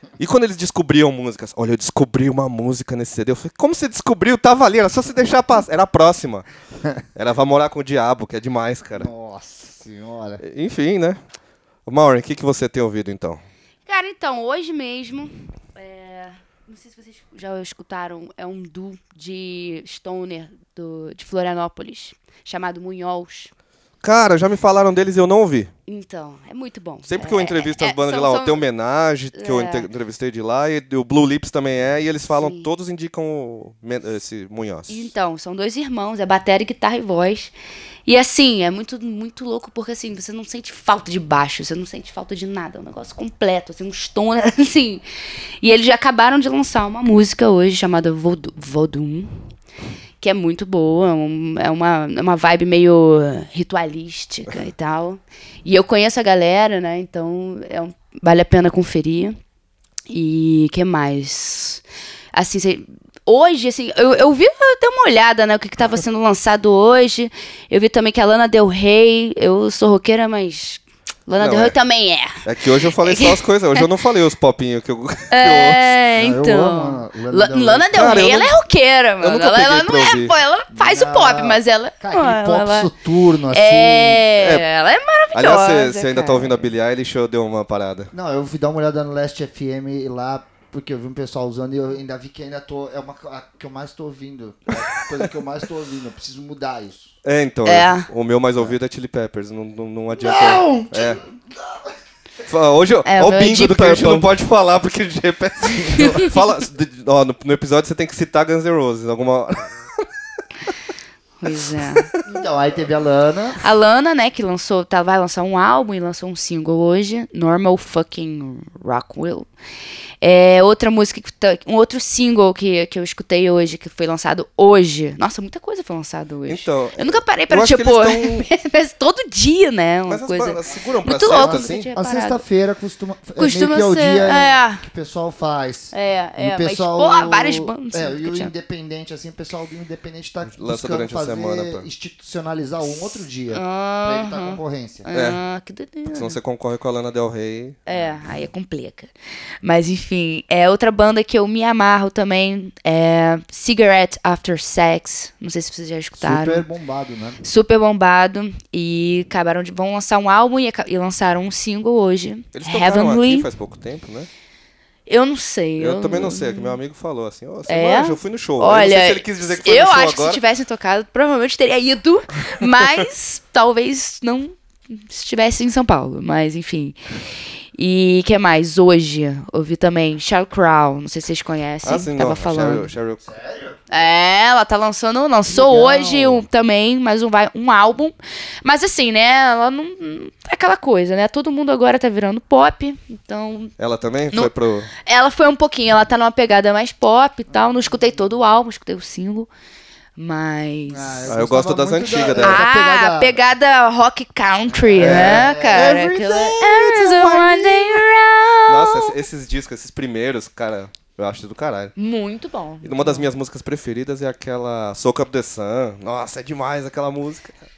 e quando eles descobriam músicas, olha, eu descobri uma música nesse CD. Eu falei, como você descobriu? Tava ali, era só se deixar passar. Era a próxima. Era Vá Morar com o Diabo, que é demais, cara. Nossa senhora. Enfim, né? Maureen, o que, que você tem ouvido então? Cara, então, hoje mesmo. é, não sei se vocês já escutaram, é um duo de Stoner do, de Florianópolis, chamado Munhoz. Cara, já me falaram deles e eu não ouvi. Então, é muito bom. Sempre que eu É, entrevisto é, as bandas são- de lá, ó, são- tem homenagem que eu É. inte- entrevistei de lá, e o Blue Lips também é, e eles falam, Sim. todos indicam o men- esse Munhoz. Então, são dois irmãos, é bateria, guitarra e voz. E assim, é muito, muito louco, porque assim, você não sente falta de baixo, você não sente falta de nada, é um negócio completo, assim, um stoner, assim. E eles já acabaram de lançar uma música hoje chamada Vodu- Vodum, que é muito boa, é um- é uma, é uma vibe meio ritualística e tal. E eu conheço a galera, né, então é um- vale a pena conferir. E que mais? Assim, cê- hoje, assim, eu, eu vi, eu dei uma olhada, né, o que, que tava sendo lançado hoje. Eu vi também que a Lana Del Rey, eu sou roqueira, mas Lana Não, Del Rey é. também é. É que hoje eu falei só as coisas, hoje eu não falei os popinhos que eu, que eu É, ouço. então. Ah, eu amo a Lana La- Del Rey. Lana Del Cara, eu Rey, ela nunca- é roqueira, mano. nunca ela, peguei ela não pra é ouvir. pô, ela faz o Não. pop, mas ela. Cara, aquele ela- pop ela- soturno, assim. é, ela é ouço. Aliás, maravilhosa. você- você ainda tá cara. ouvindo a Billie Eilish ou deu uma parada? Não, eu fui dar uma olhada no Last FM lá, porque eu vi um pessoal usando e eu ainda vi que ainda tô. É uma co- a que eu mais tô ouvindo. É a coisa que eu mais tô ouvindo. Eu preciso mudar isso. É, então, É. o meu mais ouvido é Chili Peppers, não, não, não adianta. É. Fa- Hoje, eu- É, o ó, o meu é bingo Deep do que a gente Purple. não pode falar, porque é de repente... Fala, ó, no, no episódio você tem que citar Guns N' Roses, alguma hora. Pois é. Então, aí teve a Lana. A Lana, né, que lançou, tá, vai lançar um álbum e lançou um single hoje, Normal Fucking Rockwell. É, outra música, que tá- um outro single que, que eu escutei hoje, que foi lançado hoje. Nossa, muita coisa foi lançada hoje. Então, eu nunca parei pra, eu acho que tipo, eles mas todo dia, né, uma Mas as coisa. é, bandas seguram pra Muito sexta, louco, assim? nunca tinha A reparado. sexta-feira costuma. Costuma é meio que é o ser, dia é. que o pessoal faz. É, E é, o pessoal, mas, pô, várias bandas. É, né, e que o tinha. independente, assim, o pessoal do independente tá Lança buscando durante a fazer semana, pô. institucionalizar um outro dia pra evitar Aham. concorrência. É. Ah, que Porque doideira. É. Senão você concorre com a Lana Del Rey. É, aí é complica. Mas enfim, é outra banda que eu me amarro também é Cigarette After Sex. Não sei se vocês já escutaram. Super Super, bombado, né? bombado. E acabaram de. Vão lançar um álbum e, aca- e lançaram um single hoje. Eles tocaram Heavenly. aqui faz pouco tempo, né? Eu não sei. Eu, também não sei, é que meu amigo falou assim, ó, você É? manja, eu fui no show. Eu Olha, não sei se ele quis dizer que foi eu no show acho que agora. se tivessem tocado, provavelmente teria ido, mas talvez não estivesse em São Paulo, mas enfim. E que mais? Hoje ouvi também Sheryl Crow, não sei se vocês conhecem, Ah, sim, tava não, falando. Sheryl- Sheryl- É, ela tá lançando, lançou Legal. hoje um- também mais um, vai- um álbum. Mas assim, né, ela não. É aquela coisa, né? Todo mundo agora tá virando pop, então Ela também No- foi pro... ela foi um pouquinho, ela tá numa pegada mais pop e tal. Não escutei todo o álbum, escutei o single. Mas. Ah, eu gosto gostava das muito antigas da- é, dela. da Ah, pegada... rock É. country, né, cara? Every Aquela- day Every's a one day round. Nossa, esses esses discos, esses primeiros, cara, eu acho do caralho. Muito bom. E uma das minhas músicas preferidas é aquela Soak Up The Sun. Nossa, é demais aquela música.